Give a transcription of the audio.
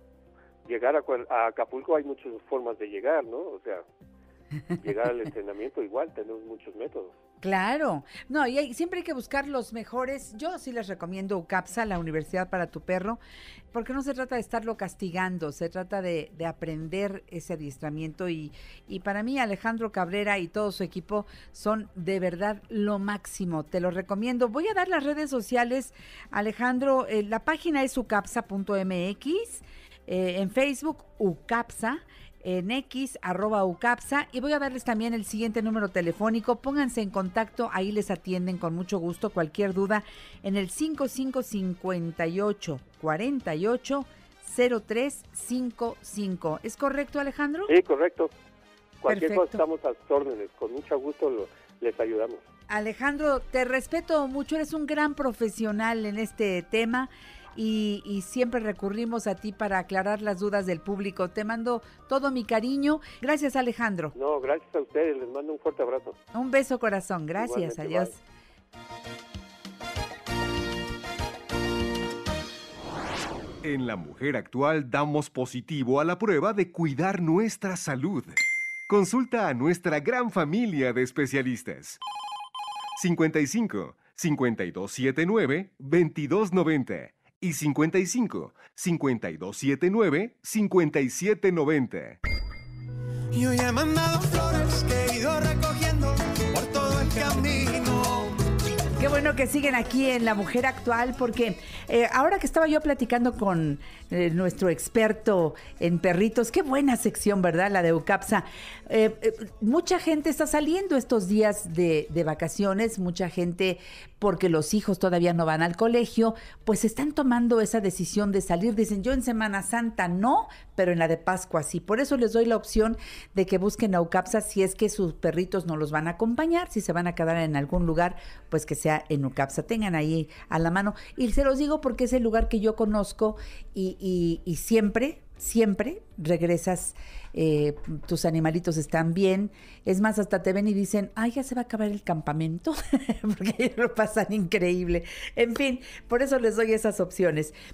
llegar a, a, Acapulco hay muchas formas de llegar, ¿no? O sea, llegar al entrenamiento igual, tenemos muchos métodos. Claro, no, y siempre hay que buscar los mejores. Yo sí les recomiendo UCAPSA, la Universidad para tu Perro, porque no se trata de estarlo castigando, se trata de, aprender ese adiestramiento. Y, y, para mí, Alejandro Cabrera y todo su equipo son de verdad lo máximo. Te lo recomiendo. Voy a dar las redes sociales, Alejandro. Eh, la página es ucapsa.mx, eh, en Facebook, UCAPSA en X, arroba UCAPSA. Y voy a darles también el siguiente número telefónico. Pónganse en contacto, ahí les atienden con mucho gusto. Cualquier duda en el 5558 48 0355. ¿Es correcto, Alejandro? Sí, correcto. Cualquier cosa estamos a sus órdenes. Con mucho gusto les ayudamos. Alejandro, te respeto mucho, eres un gran profesional en este tema y, siempre recurrimos a ti para aclarar las dudas del público. Te mando todo mi cariño. Gracias, Alejandro. No, gracias a ustedes. Les mando un fuerte abrazo. Un beso, corazón. Gracias. Adiós. En la mujer actual damos positivo a la prueba de cuidar nuestra salud. Consulta a nuestra gran familia de especialistas. 55 5279 2290 y 55 5279 5790. Yo ya he mandado flores que he ido bueno que siguen aquí en La Mujer Actual, porque eh, ahora que estaba yo platicando con eh, nuestro experto en perritos, qué buena sección, ¿verdad? La de UCAPSA. Eh, mucha gente está saliendo estos días de, de, vacaciones, mucha gente porque los hijos todavía no van al colegio, pues están tomando esa decisión de salir. Dicen, yo en Semana Santa no, pero en la de Pascua sí. Por eso les doy la opción de que busquen a UCAPSA si es que sus perritos no los van a acompañar, si se van a quedar en algún lugar, pues que sea en UCAPSA. Tengan ahí a la mano. Y se los digo porque es el lugar que yo conozco y, y siempre, siempre regresas eh, tus animalitos están bien. Es más, hasta te ven y dicen, ay, ya se va a acabar el campamento, porque lo pasan increíble. En fin, por eso les doy esas opciones.